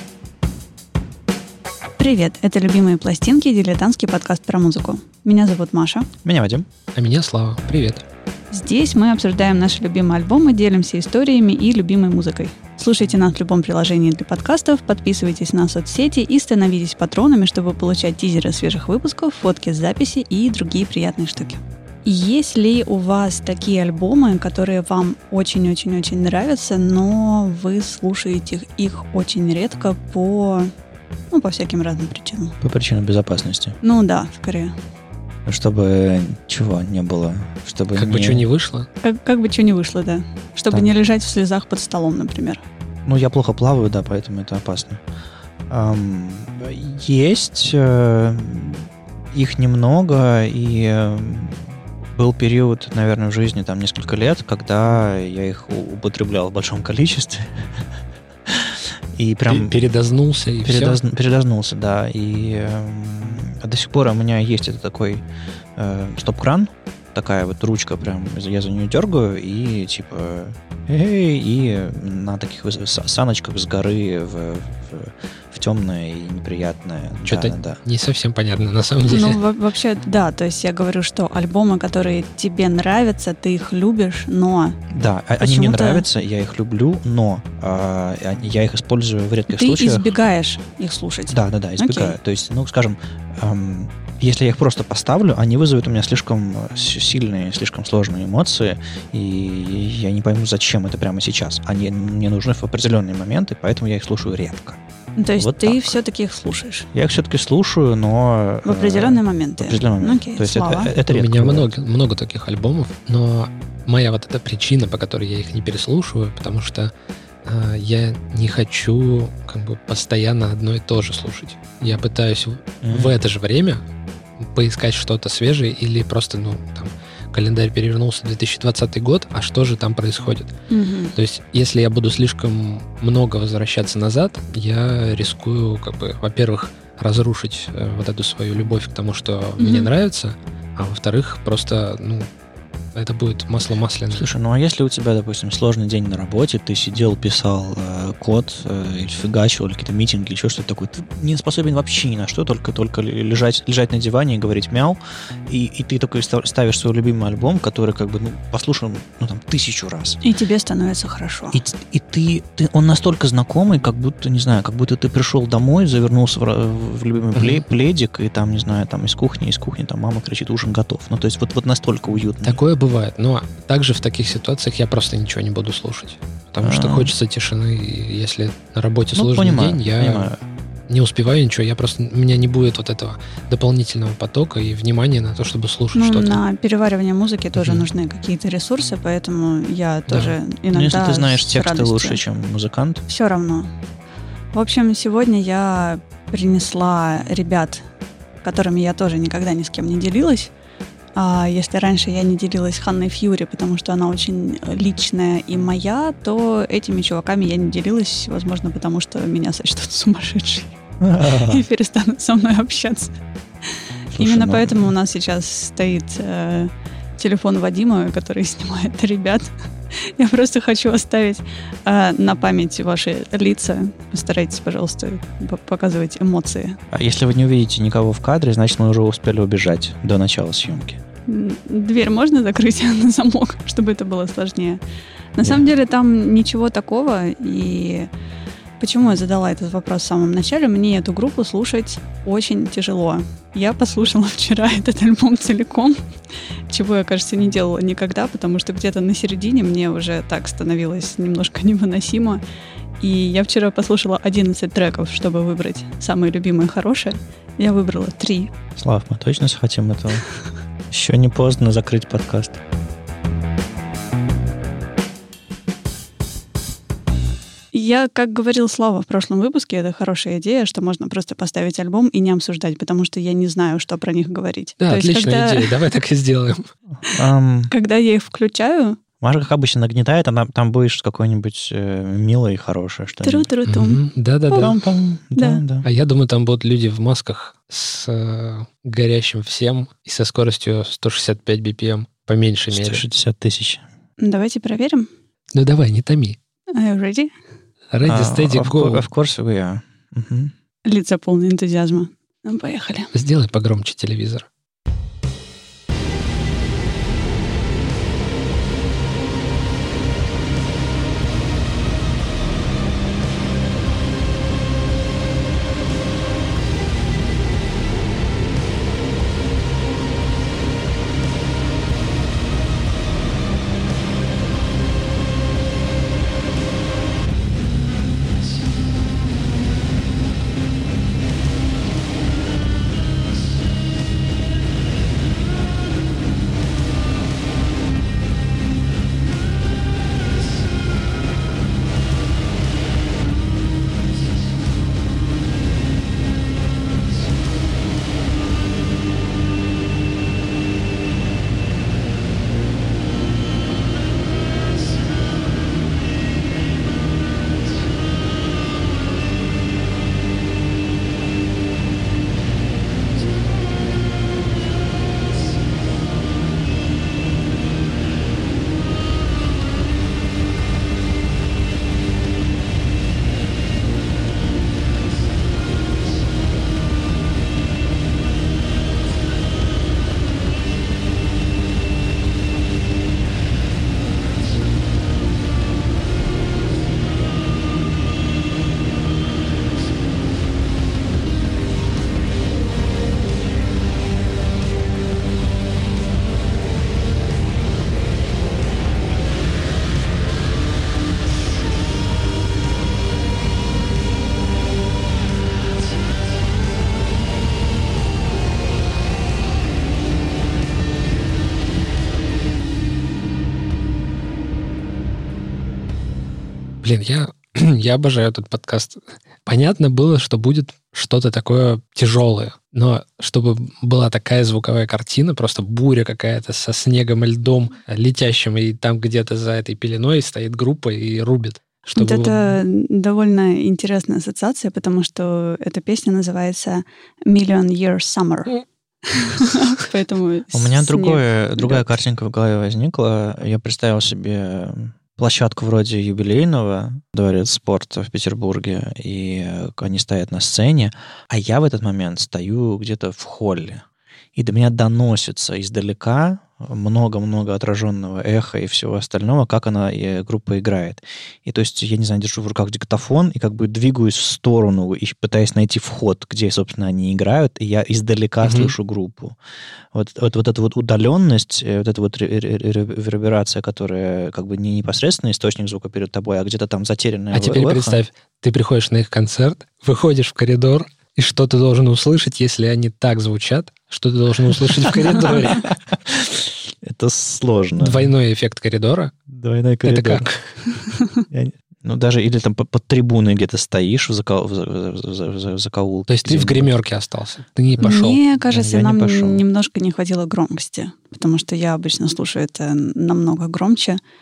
Привет, это «Любимые пластинки» дилетантский подкаст про музыку. Меня зовут Маша. Меня Вадим. А меня Слава. Привет. Здесь мы обсуждаем наши любимые альбомы, делимся историями и любимой музыкой. Слушайте нас в любом приложении для подкастов, подписывайтесь на соцсети и становитесь патронами, чтобы получать тизеры свежих выпусков, фотки с записи и другие приятные штуки. Есть ли у вас такие альбомы, которые вам очень-очень-очень нравятся, но вы слушаете их очень редко по, ну, по всяким разным причинам? По причинам безопасности. Ну да, скорее. Чтобы чего не было. Чтобы Как бы не- что ни вышло. Как, как бы что ни вышло, да. Чтобы Так. не лежать в слезах под столом, например. Ну, я плохо плаваю, да, поэтому это опасно. Ам, есть э, их немного, и э, был период, наверное, в жизни там несколько лет, когда я их употреблял в большом количестве. И прям Пе- Передознулся и передоз- все. передознулся, да. И эм, до сих пор у меня есть это такой э, стоп-кран, такая вот ручка, прям я за нее дергаю, и типа эй, и на таких саночках с горы в, в, темное и неприятное. Что-то да, да, не совсем понятно на самом деле. Ну, во- вообще, да, то есть я говорю, что альбомы, которые тебе нравятся, ты их любишь, но да. А- они мне нравятся, я их люблю, но они- я их использую в редких ты случаях. избегаешь их слушать. Да, да, да, избегаю. То есть, ну, скажем, эм, если я их просто поставлю, они вызовут у меня слишком э, сильные, слишком сложные эмоции, и я не пойму, зачем это прямо сейчас. Они мне нужны в определенные моменты, поэтому я их слушаю редко. Ну, То есть Вот ты так. все-таки их слушаешь Я их все-таки слушаю, но... в определенные моменты. В определенный Ну, момент. окей, То есть Слава. это, это У редко меня бывает. много, много таких альбомов, но моя вот эта причина, по которой я их не переслушиваю, потому что э, я не хочу как бы постоянно одно и то же слушать. Я пытаюсь Мгм. в это же время поискать что-то свежее или просто, ну, там, календарь перевернулся 2020 год, а что же там происходит? Мгм. То есть, если я буду слишком много возвращаться назад, я рискую, как бы, во-первых, разрушить э, вот эту свою любовь к тому, что Мгм. мне нравится, а во-вторых, просто, ну, это будет масло масляное. Слушай, ну а если у тебя, допустим, сложный день на работе, ты сидел, писал э, код, э, или фигачил, или какие-то митинги, еще что-то такое, ты не способен вообще ни на что, только, только лежать, лежать на диване и говорить мяу, и, и ты такой ста- ставишь свой любимый альбом, который как бы, ну, послушан, ну, там, тысячу раз. И тебе становится хорошо. И, и ты, ты, он настолько знакомый, как будто, не знаю, как будто ты пришел домой, завернулся в, в любимый пле- пледик, и там, не знаю, там из кухни, из кухни, там мама кричит, ужин готов. Ну, то есть вот, вот настолько уютно. Такое бывает, но также в таких ситуациях я просто ничего не буду слушать. Потому что А. хочется тишины, и если на работе Ну, сложный понимаю, день, я понимаю. не успеваю ничего, я просто, у меня не будет вот этого дополнительного потока и внимания на то, чтобы слушать Ну, что-то. на переваривание музыки тоже Мгм. нужны какие-то ресурсы, поэтому я Да. тоже Ну, иногда если ты знаешь тексты радостью. лучше, чем музыкант, Все равно. В общем, сегодня я принесла ребят, которыми я тоже никогда ни с кем не делилась. А если раньше я не делилась Ханной Фьюри, потому что она очень личная и моя, то этими чуваками я не делилась, возможно, потому что меня сочтут сумасшедшей и перестанут со мной общаться. Именно ну, поэтому у нас сейчас стоит э, телефон Вадима, который снимает ребят. Я просто хочу оставить э, на память ваши лица. Постарайтесь, пожалуйста, показывать эмоции. А если вы не увидите никого в кадре, значит, мы уже успели убежать до начала съемки. Дверь можно закрыть на замок, чтобы это было сложнее. На Да. самом деле там ничего такого, и почему я задала этот вопрос в самом начале? Мне эту группу слушать очень тяжело. Я послушала вчера этот альбом целиком, чего я, кажется, не делала никогда, потому что где-то на середине мне уже так становилось немножко невыносимо. И я вчера послушала 11 треков, чтобы выбрать самые любимые хорошие. Я выбрала три. Слав, мы точно хотим этого? Еще не поздно закрыть подкаст. Я, как говорил Слава в прошлом выпуске, это хорошая идея, что можно просто поставить альбом и не обсуждать, потому что я не знаю, что про них говорить. Да, То есть, отличная когда, идея, давай так и сделаем. Ам, когда я их включаю, Маша, как обычно, нагнетает, она там будешь какой-нибудь э, милой и хорошей. Тру-тру-тум. Мгм. Да-да-да. Да, Да. да. А я думаю, там будут люди в масках с э, горящим всем и со скоростью 165 BPM, по меньшей мере. 160 тысяч. Давайте проверим. Ну давай, не томи. Are you ready? Ready, А, steady, of, go. of course we are. Мгм. Лица полные энтузиазма. Ну, поехали. Сделай погромче телевизор. Блин, я, я обожаю этот подкаст. Понятно было, что будет что-то такое тяжелое, но чтобы была такая звуковая картина, просто буря какая-то со снегом и льдом летящим, и там где-то за этой пеленой стоит группа и рубит. Чтобы Вот это довольно интересная ассоциация, потому что эта песня называется Million Year Summer. Поэтому У меня другое, другая картинка в голове возникла. Я представил себе площадку вроде юбилейного дворец спорта в Петербурге, и они стоят на сцене, а я в этот момент стою где-то в холле. И до меня доносится издалека много-много отраженного эха и всего остального, как она, э, группа играет. И то есть, я не знаю, держу в руках диктофон и как бы двигаюсь в сторону, и пытаясь найти вход, где, собственно, они играют, и я издалека Мгм. слышу группу. Вот, вот, вот эта вот удаленность, э, вот эта вот ре- ре- ре- реверберация, которая как бы не непосредственно источник звука перед тобой, а где-то там затерянная А в- теперь в эхо. представь, ты приходишь на их концерт, выходишь в коридор, и что ты должен услышать, если они так звучат, что ты должен услышать в коридоре? Это сложно. Двойной эффект коридора. Двойной Это коридор. как? Я не- Ну, даже или там по- под трибуной где-то стоишь в, закол- в за- в за- в за- в закоулке. То есть ты в гримерке остался, ты не пошел. Мне кажется, Я не нам пошел. немножко не хватило громкости, потому что я обычно слушаю это намного громче.